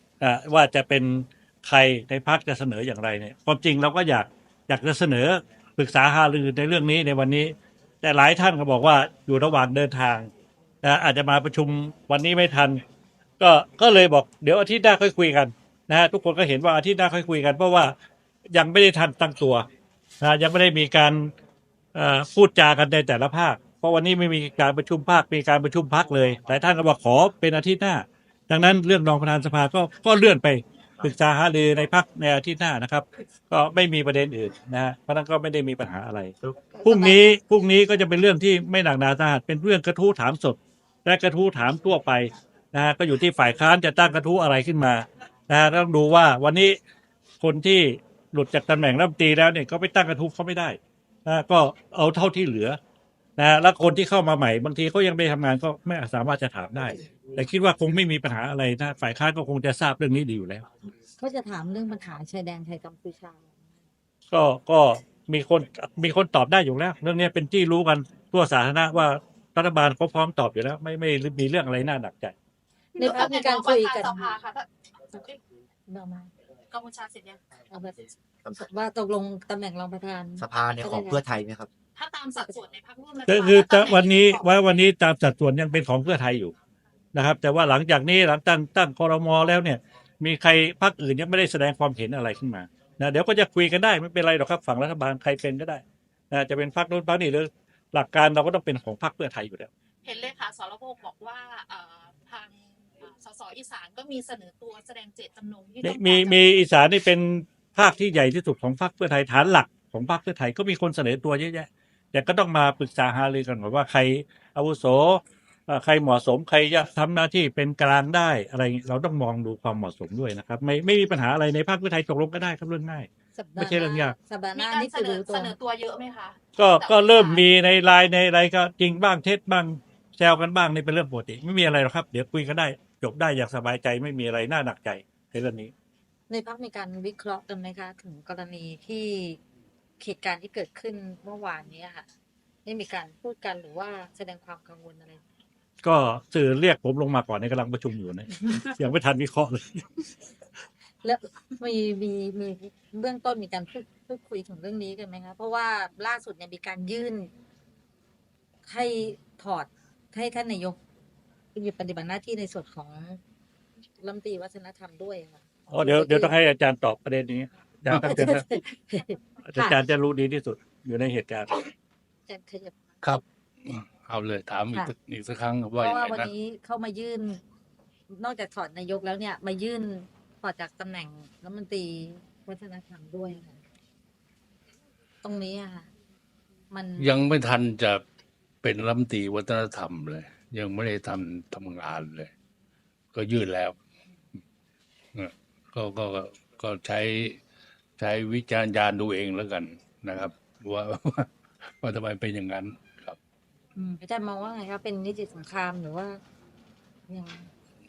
อว่าจะเป็นใครในพักจะเสนออย่างไรเนี่ยความจริงเราก็อยากอยากจะเสนอปรึกษาหารือในเรื่องนี้ในวันนี้ แต่หลายท่านก็บอกว่าอยู่ระหว่างเดินทางนะอาจจะมาประชุมวันนี้ไม่ทัน ก็ก็เลยบอกเดี๋ยวอาทิตย์หน้าค่อยคุยกันนะฮะทุกคนก็เห็นว่าอาทิตย์หน้าค่อยคุยกัน เพราะว่ายังไม่ได้ทันตั้งตัวนะยังไม่ได้มีการอ่อพูดจากันในแต่ละภาค เพราะวันนี้ไม่มีการประชุมภาคมีการประชุมพักเลยหลายท่านก็บอกขอเป็นอาทิตย์หน้า ดังนั้นเรื่องรองประธานสภาก็ก็เลื่อนไปปรึกษาหารือในพักในอาทิตย์หน้านะครับ ก็ไม่มีประเด็นอื่นนะฮะเพราะนั้นก็ไม่ได้มีปัญหาอะไรพรุ่งนี้พรุ่งนี้ก็จะเป็นเรื่องที่ไม่หนักหนาสาหัสเป็นเรื่องกระทู้ถามสด และกระทู้ถามทั่วไปนะฮะก็อยู่ที่ฝ่ายค้านจะตั้งกระทู้อะไรขึ้นมานะฮะต้องดูว่าวันนี้คนที่หลุดจากตำแหน่งรัฐมนตรีแล้วเนี่ยก็ไปตั้งกระทู้เขาไม่ได้นะก็เอาเท่าที่เหลือ นะฮะแล้วคนที่เข้ามาใหม่บางทีเขายังไม่ทำงานก็ไม่สามารถจะถามได้ แต่คิดว่าคงไม่มีปัญหาอะไรนะฝ่ายค้านก็คงจะทราบเรื่องนี้ดีอยู่แล้วเขาจะถามเรื่องปัญหาชายแดนไทยกัมพูชา ก็ก็มีคนมีคนตอบได้อยู่แล้ว เรื่องนี้เป็นที่รู้กันทั่วสาธารณะว่ารัฐบาลเขาพร้อมตอบอยู่แล้ว ไม่ไม่มีเรื่องอะไรน่าหนักใจในพักมีการคุยกันสภาค่ะถ้าเรามากัมพูชาเสร็จยังเอาแบบ ว่าตกลงตำแหน่งรองประธาน สภาเนี่ยของเพื่อไทยไหมครับ ถ้าตามสัดส่วนในพรรคร่วมรัฐก็บาลคือจะตำแหงวันนี้ว่าวันนี้ตามสัดส่วนยังเป็นของเพื่อไทยอยู่นะครับ แต่ว่าหลังจากนี้หลังตั้งตั้งคอรมอแล้วเนี่ย มีใครพรรคอื่นยังไม่ได้แสดงความเห็นอะไรขึ้นมานะเดี๋ยวก็จะคุยกันได้ไม่เป็นไรหรอกครับฝั่งรัฐบาลใครเป็นก็ได้นะจะเป็นพรรคนู้นพรรคนี้หรือหลักการเราก็ต้องเป็นของพรรคเพื่อไทยอยู่แล้ว เห็นเลยค่ะสรพบอกว่าเอ่อทางเอ่อสสอีสานก็มีเสนอตัวแสดงเจตจำนงที่มีต้องการมีจะมีอีสานนี่เป็น ภาคที่ใหญ่ที่สุดของพรรคเพื่อไทยฐานหลักของพรรคเพื่อไทยก็มีคนเสนอตัวเยอะแยะ แต่ก็ต้องมาปรึกษาหารือกันก่อนว่าใครอาวุโสเอ่อใครเหมาะสมใครจะทำหน้าที่เป็นกลางได้อะไรอย่างงี้เราต้องมองดูความเหมาะสมด้วยนะครับ ไม่ไม่มีปัญหาอะไรในพรรคเพื่อไทยตกลงก็ได้ครับเรื่องง่ายสัปดาไม่ห์ใช่เรื่องยากสัปดาห์หมีน้าการนี่เสคือนอรู้ตัวเสนอตัวเยอะไหมคะก็แต่ก็เริ่มว่ามีในไลน์ในอะไรก็จริงบ้างเท็จบ้างแซวกันบ้างนี่เป็นเรื่องปกติ ไม่มีอะไรหรอกครับ เดี๋ยวคุยกันได้ จบได้อย่างสบายใจไม่มีอะไรน่าหนักใจในเรื่องนี้ ในพักมีการวิเคราะห์กันไหมคะ ถึงกรณีที่เหตุการณ์ที่เกิดขึ้นเมื่อวานนี้ค่ะได้มีการพูดกันหรือว่าแสดงความกังวลอะไร ก็สื่อเรียกผมลงมาก่อนในกำลังประชุมอยู่นะยังไม่ทันวิเคราะห์เลยแล้วมีมีมีเบื้องต้นมีการพูดพูดคุยถึงเรื่องนี้กันไหมคะเพราะว่าล่าสุดเนี่ยมีการยื่น ให้ถอดให้ท่านนายกหยุดปฏิบัติหน้าที่ในส่วนของรัฐมนตรีวัฒนธรรมด้วยอะค่ะ อ๋อเดี๋ยวเดี๋ยวต้องให้อาจารย์ตอบประเด็นนี้อาจารย์ตั้งใจนะอาจารย์จะรู้ดีที่สุดอยู่ในเหตุการณ์อาจารย์ขยับ ครับ เอาเลยถามอีกค่ะ สักอีกสักครั้งเพว่าราะอย่างว่าไรวันนะนี้เข้ามายื่น นอกจากถอดนายกแล้วเนี่ย มายื่นถอดจากตำแหน่งรัฐมนตรีวัฒนธรรมด้วยค่ะตรงนี้อะค่ะ มันยังไม่ทันจะเป็นรัฐมนตรีวัฒนธรรมเลย ยังไม่ได้ทำทำงานเลย ก็ยื่นแล้วเออ ก็ก็ก็ก็ใช้ใช้วิจารณญาณดูเองแล้วกันนะครับว่าว่าว่าทำไมเป็นอย่างนั้นครับอืมอาจารย์มองว่าไงคะเป็นนิติสงครามหรือว่ายังไง